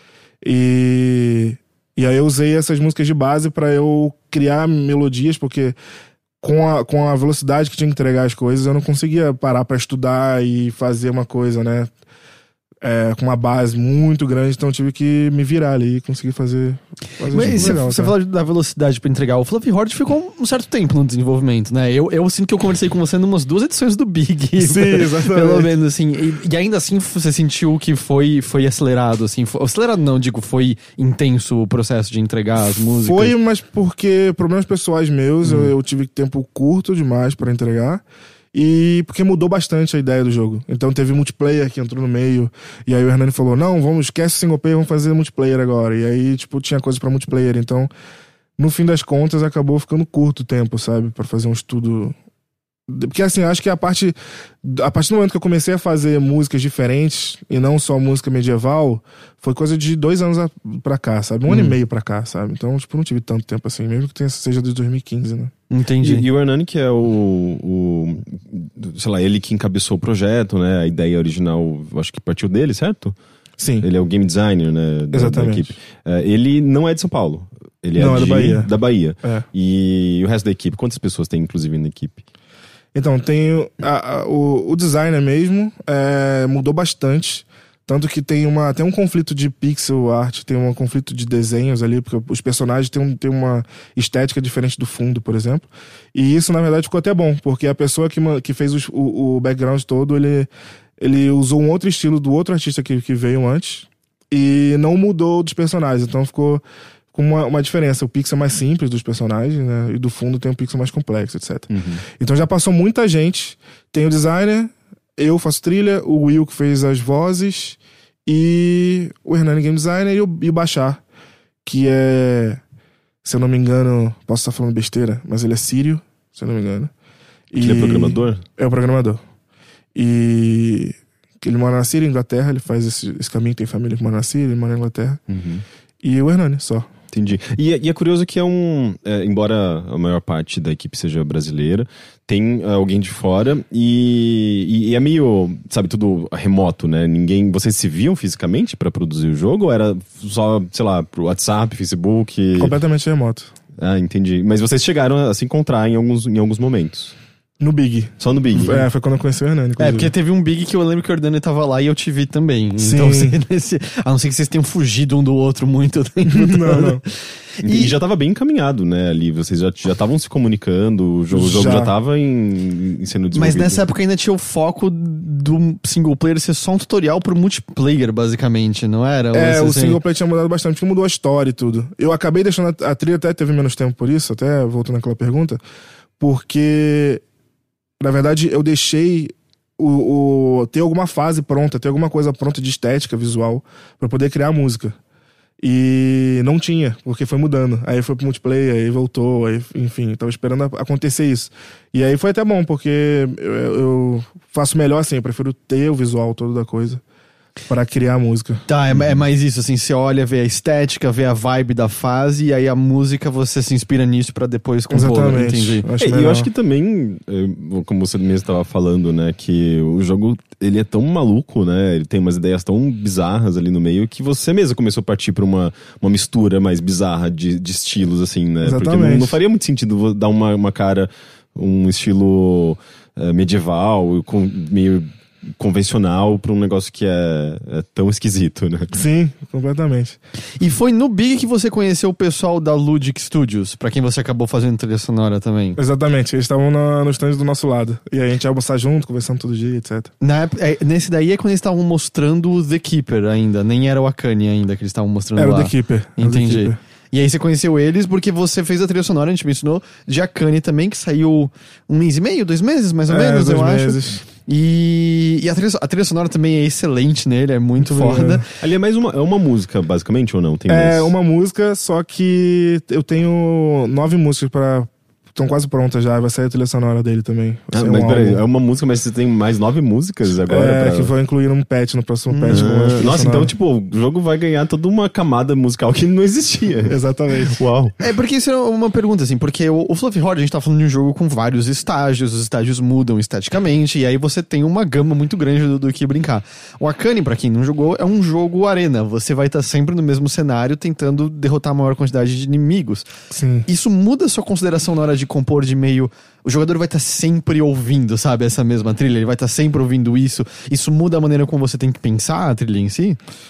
E, e aí eu usei essas músicas de base pra eu criar melodias, porque com a, com a velocidade que tinha que entregar as coisas, eu não conseguia parar pra estudar e fazer uma coisa, né? É, com uma base muito grande, então tive que me virar ali e conseguir fazer. fazer Mas você, legal, você falou da velocidade pra entregar. O Fluffy Horde ficou um certo tempo no desenvolvimento, né? Eu, eu sinto que eu conversei com você em umas duas edições do Big. Sim, exatamente. Pelo menos, assim. E, e ainda assim você sentiu que foi, foi acelerado, assim. Foi- acelerado não, digo, foi intenso o processo de entregar as músicas. Foi, mas porque problemas pessoais meus, eu, eu tive tempo curto demais pra entregar. E porque mudou bastante a ideia do jogo. Então teve multiplayer que entrou no meio. E aí o Hernani falou: não, vamos, esquece single player, vamos fazer multiplayer agora. E aí, tipo, tinha coisa pra multiplayer. Então, no fim das contas, acabou ficando curto o tempo, sabe? Pra fazer um estudo. Porque assim, acho que a parte. A partir do momento que eu comecei a fazer músicas diferentes, e não só música medieval, foi coisa de dois anos a- pra cá, sabe? Um ano e meio pra cá, sabe? Então, tipo, não tive tanto tempo assim, mesmo que tenha, seja de 2015, né? Entendi. E, e o Hernani, que é o, o. Sei lá, ele que encabeçou o projeto, né? A ideia original, eu acho que partiu dele, certo? Sim. Ele é o game designer, né? Da, Exatamente. Da equipe. É, ele não é de São Paulo. Ele Não, é, é da de- Bahia. Da Bahia. É. E o resto da equipe, quantas pessoas tem, inclusive, na equipe? Então, tem o- a- a- o, o designer mesmo, é, mudou bastante. Tanto que tem, uma, tem um conflito de pixel art, tem um conflito de desenhos ali, porque os personagens têm, um, têm uma estética diferente do fundo, por exemplo. E isso, na verdade, ficou até bom, porque a pessoa que, que fez os- o, o background todo, ele, ele usou um outro estilo do outro artista que, que veio antes e não mudou dos personagens. Então ficou uma, uma diferença. O pixel é mais simples dos personagens, né? E do fundo tem um pixel mais complexo, etc. Então já passou muita gente. Tem o designer, eu faço trilha, o Will que fez as vozes, e o Hernani Game Designer e o, e o Bachar, que é, se eu não me engano, posso estar falando besteira, mas ele é sírio, se eu não me engano. Ele é programador? É o programador. E ele mora na Síria, Inglaterra, ele faz esse, esse caminho, tem família que mora na Síria, ele mora na Inglaterra. E o Hernani, só. Entendi. E, é- e é curioso que é um. é, embora a maior parte da equipe seja brasileira, tem é, alguém de fora e, e- e é meio, sabe, tudo remoto, né? Ninguém. Vocês se viam fisicamente pra produzir o jogo ou era só, sei lá, pro WhatsApp, Facebook? Completamente remoto. Ah, entendi. Mas vocês chegaram a se encontrar em alguns, em alguns momentos. No Big. Só no Big. É, foi quando eu conheci o Hernani. É, inclusive. porque teve um Big que eu lembro que o Ordani tava lá e eu te vi também. Sim. Então, se- nesse- a não ser que vocês tenham fugido um do outro muito. Não, não. E, E- já tava bem encaminhado, né? Ali, vocês já já estavam se comunicando, o jogo já, o jogo Já. tava em, em sendo desenvolvido. Mas nessa época ainda tinha o foco do single player ser só um tutorial pro multiplayer, basicamente, não era? É, o você- single play tinha mudado bastante, porque mudou a história e tudo. Eu acabei deixando a, a trilha, até teve menos tempo por isso, até voltando àquela pergunta, porque, na verdade, eu deixei o, o- ter alguma fase pronta, ter alguma coisa pronta de estética visual pra poder criar a música. E não tinha, porque foi mudando. Aí foi pro multiplayer, aí voltou, aí, enfim, tava esperando acontecer isso. E aí foi até bom, porque eu, eu faço melhor assim, eu prefiro ter o visual todo da coisa pra criar a música. Tá, é, é mais isso, assim, você olha, vê a estética, vê a vibe da fase, e aí a música você se inspira nisso pra depois compor, Exatamente. entendi. Eu acho É, e eu acho que também, é, como você mesmo estava falando, né, que o jogo ele é tão maluco, né, ele tem umas ideias tão bizarras ali no meio que você mesmo começou a partir para uma, uma mistura mais bizarra de, de estilos, assim, né? Porque não, Exatamente. não faria muito sentido dar uma, uma cara, um estilo é, medieval, com, meio convencional para um negócio que é, é tão esquisito, né? Sim, completamente. E foi no Big que você conheceu o pessoal da Ludic Studios, pra quem você acabou fazendo trilha sonora também. Exatamente. Eles estavam na- no stand do nosso lado. E aí a gente ia almoçar junto, conversando todo dia, etc. Na é, nesse daí é quando eles estavam mostrando o The Keeper ainda, nem era o Akane ainda que eles estavam mostrando Era o lá. The Keeper. Era o The Entendi. Keeper. E aí você conheceu eles porque você fez a trilha sonora, a gente mencionou, de Akane também, que saiu um mês e meio, dois meses, mais ou É, menos, dois eu acho. E, e a, trilha, a trilha sonora também é excelente nele, é muito foda. boa. Ali é mais uma, é uma música, basicamente, ou não? Tem É mais? uma música, só que eu tenho nove músicas pra. Estão quase prontas já, vai sair a trilha sonora dele também. Ah, ser um mas peraí, é uma música, mas você tem mais nove músicas agora? É, pra- que vou incluir num patch, no próximo patch. com a Ah, trilha nossa, sonora. então, tipo, o jogo vai ganhar toda uma camada musical que não existia. Exatamente. Uau. É porque isso é uma pergunta, assim, porque o, o Fluffy Horde, a gente tá falando de um jogo com vários estágios, os estágios mudam esteticamente, e aí você tem uma gama muito grande do, do que brincar. O Akane, pra quem não jogou, é um jogo arena. Você vai estar sempre no mesmo cenário, tentando derrotar a maior quantidade de inimigos. Sim. Isso muda a sua consideração na hora de compor de meio. O jogador vai estar sempre ouvindo, sabe, essa mesma trilha, ele vai estar sempre ouvindo isso. Isso muda a maneira como você tem que pensar a trilha em si?